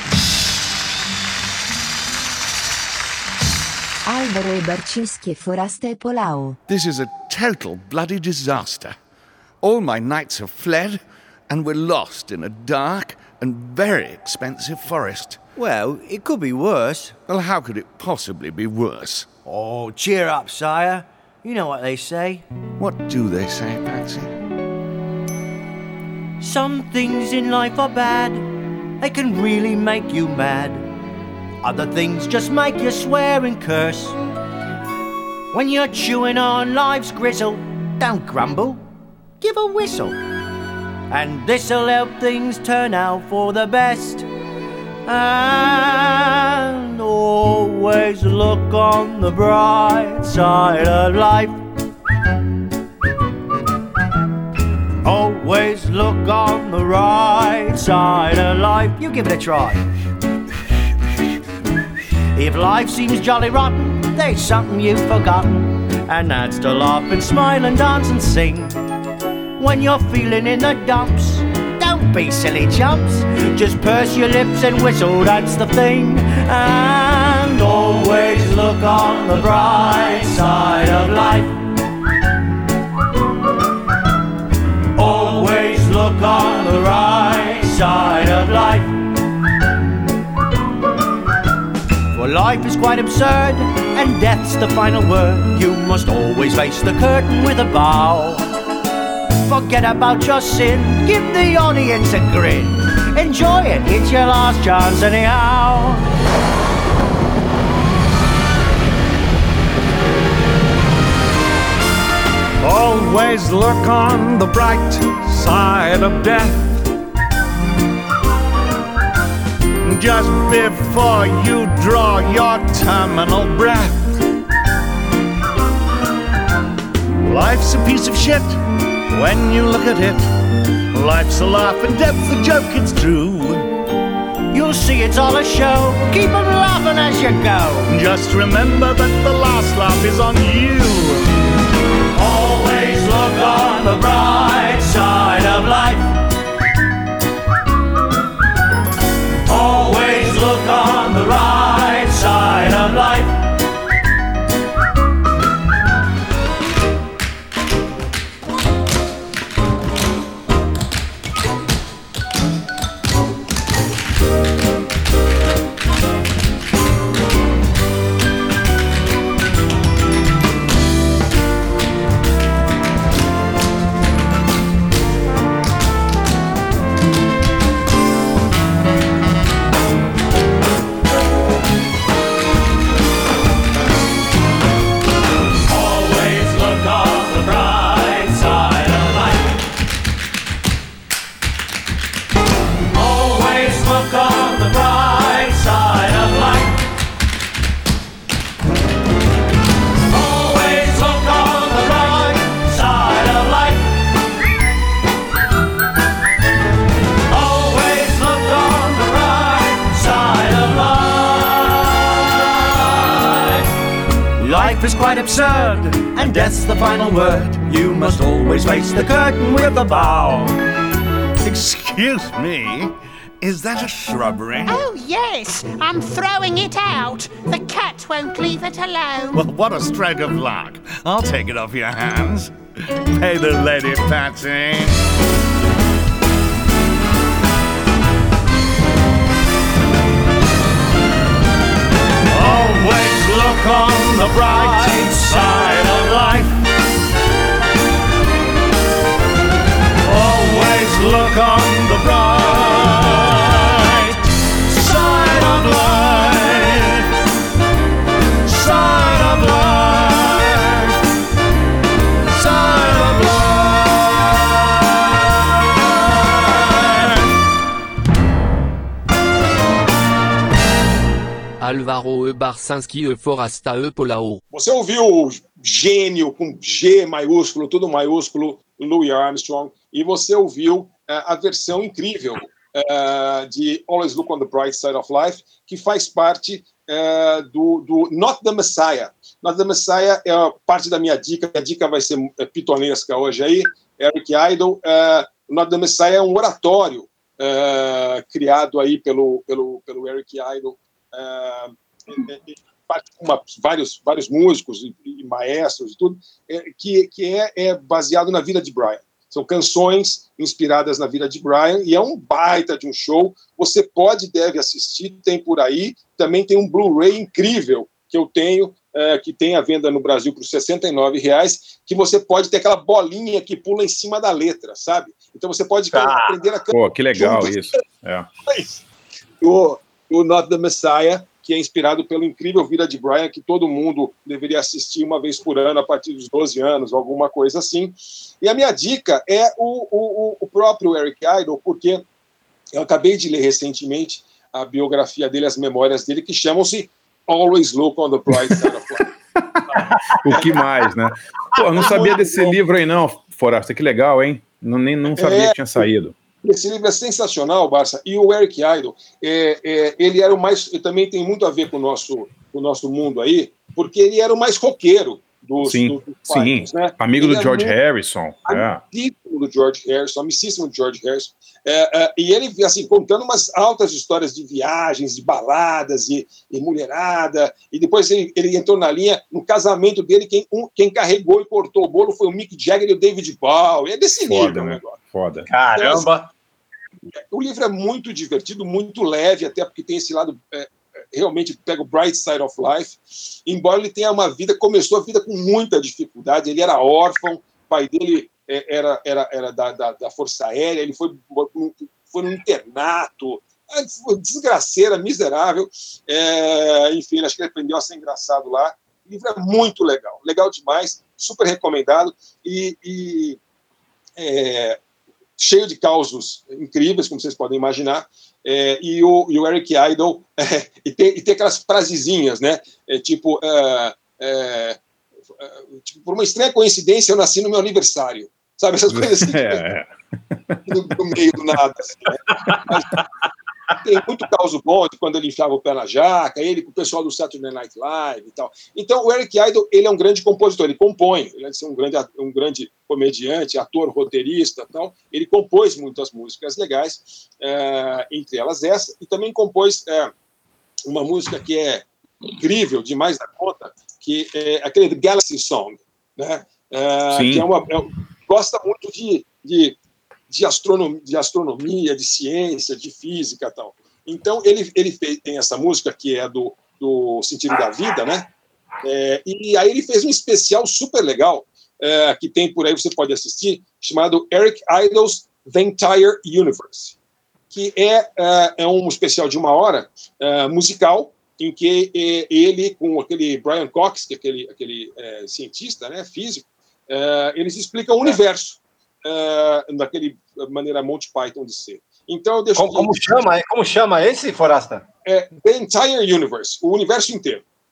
E Barcinski e Forasta e Polao. This is a total bloody disaster. All my knights have fled, and we're lost in a dark and very expensive forest. Well, it could be worse. Well, how could it possibly be worse? Oh, cheer up, sire. You know what they say. What do they say, Patsy? Some things in life are bad, they can really make you mad. Other things just make you swear and curse. When you're chewing on life's gristle, don't grumble, give a whistle. And this'll help things turn out for the best. And always look on the bright side of life. Always look on the right side of life. You give it a try. If life seems jolly rotten, there's something you've forgotten, and that's to laugh and smile and dance and sing. When you're feeling in the dumps, don't be silly chumps. Just purse your lips and whistle, that's the thing. And always look on the bright side of life. Always look on the right side of life. For life is quite absurd, and death's the final word. You must always face the curtain with a bow. Forget about your sin, give the audience a grin. Enjoy it, it's your last chance anyhow. Always look on the bright side of death. Just before you draw your terminal breath. Life's a piece of shit when you look at it. Life's a laugh and death's a joke, it's true. You'll see it's all a show. Keep on laughing as you go. Just remember that the last laugh is on you. Always look on the bright side of life. On the right death's the final word. You must always face the curtain with a bow. Excuse me, is that a shrubbery? Oh, yes, I'm throwing it out. The cat won't leave it alone. Well, what a stroke of luck. I'll take it off your hands. Pay the lady, Patsy. Always look on the bright side of life. Look on the bright side of life. Side of life. Side of Alvaro E. Barcinski E. Forasta E. Polao. Você ouviu o gênio com G maiúsculo, tudo maiúsculo, Louis Armstrong, e você ouviu eh, a versão incrível eh, de Always Look on the Bright Side of Life, que faz parte eh, do, do Not the Messiah. Not the Messiah é parte da minha dica, a dica vai ser pitonesca hoje aí, Eric Idle. Not the Messiah é um oratório criado aí pelo, pelo, pelo Eric Idle, uma- vários, vários músicos e, e maestros e tudo, é, que, que é, é baseado na vida de Brian. São canções inspiradas na vida de Brian e é um baita de um show. Você pode e deve assistir, tem por aí. Também tem um Blu-ray incrível que eu tenho, é, que tem à venda no Brasil por 69 reais, que você pode ter aquela bolinha que pula em cima da letra, sabe? Então você pode aprender a cantar. Pô, que legal isso. É. o, o Not the Messiah, que é inspirado pelo incrível Vida de Brian, que todo mundo deveria assistir uma vez por ano a partir dos 12 anos, alguma coisa assim. E a minha dica é o, o, o próprio Eric Idle, porque eu acabei de ler recentemente a biografia dele, as memórias dele, que chamam-se Always Look on the Bright Side of Life. O que mais, né? Pô, eu não sabia desse livro aí, não, Forasta. Que legal, hein? Não, nem, não sabia É. que tinha saído. Esse livro é sensacional, Barça. E o Eric Idle, é, é, ele era o mais. Também tem muito a ver com o nosso, com o nosso mundo aí, porque ele era o mais roqueiro dos, Sim, dos sim. Beatles, né? Amigo Ele do era George muito Harrison. É. Amicíssimo do George Harrison, amicíssimo do George Harrison. É, é, e ele, assim, contando umas altas histórias de viagens, de baladas e, e mulherada. E depois ele, ele entrou na linha, no casamento dele, quem, um- quem carregou e cortou o bolo foi o Mick Jagger e o David Bowie. É desse Foda, nível o né? negócio. Foda. Caramba! O livro é muito divertido, muito leve, até porque tem esse lado é, é, realmente pega o bright side of life. Embora ele tenha uma vida, começou a vida com muita dificuldade. Ele era órfão, o pai dele é, era, era, era da, da, da Força Aérea, ele foi, foi num internato, desgraceira, miserável. É, enfim, acho que ele aprendeu a ser engraçado lá. O livro é muito legal, legal demais. super recomendado e, e, é, cheio de causos incríveis, como vocês podem imaginar. É, e, o, e o Eric Idle, é, e, tem, e tem aquelas frasezinhas, né? É, tipo, é, é, tipo, por uma estranha coincidência, eu nasci no meu aniversário. Sabe, essas coisas assim, É, no, no meio do nada. assim, né? Mas tem muito caso bom de quando ele enfiava o pé na jaca, ele com o pessoal do Saturday Night Live e tal. Então, o Eric Idle, ele é um grande compositor, ele compõe, ele é um grande, um grande comediante, ator, roteirista tal. Ele compôs muitas músicas legais, é, entre elas essa, e também compôs é, uma música que é incrível, demais da conta, que é aquele Galaxy Song, né? É, que é uma, é- gosta muito de, de, de, astronomia, de astronomia, de ciência, de física tal. Então, ele, ele fez, tem essa música que é do, do Sentido da Vida, né? É, e aí ele fez um especial super legal, é, que tem por aí, você pode assistir, chamado Eric Idle's The Entire Universe, que é, é, é um especial de uma hora é, musical, em que é, ele, com aquele Brian Cox, que é aquele, aquele cientista, né, físico, eles explicam o universo é, daquele maneira Monty Python de ser. Então, eu deixo Como, como chama, como chama esse, Forasta? é The Entire Universe, o universo inteiro.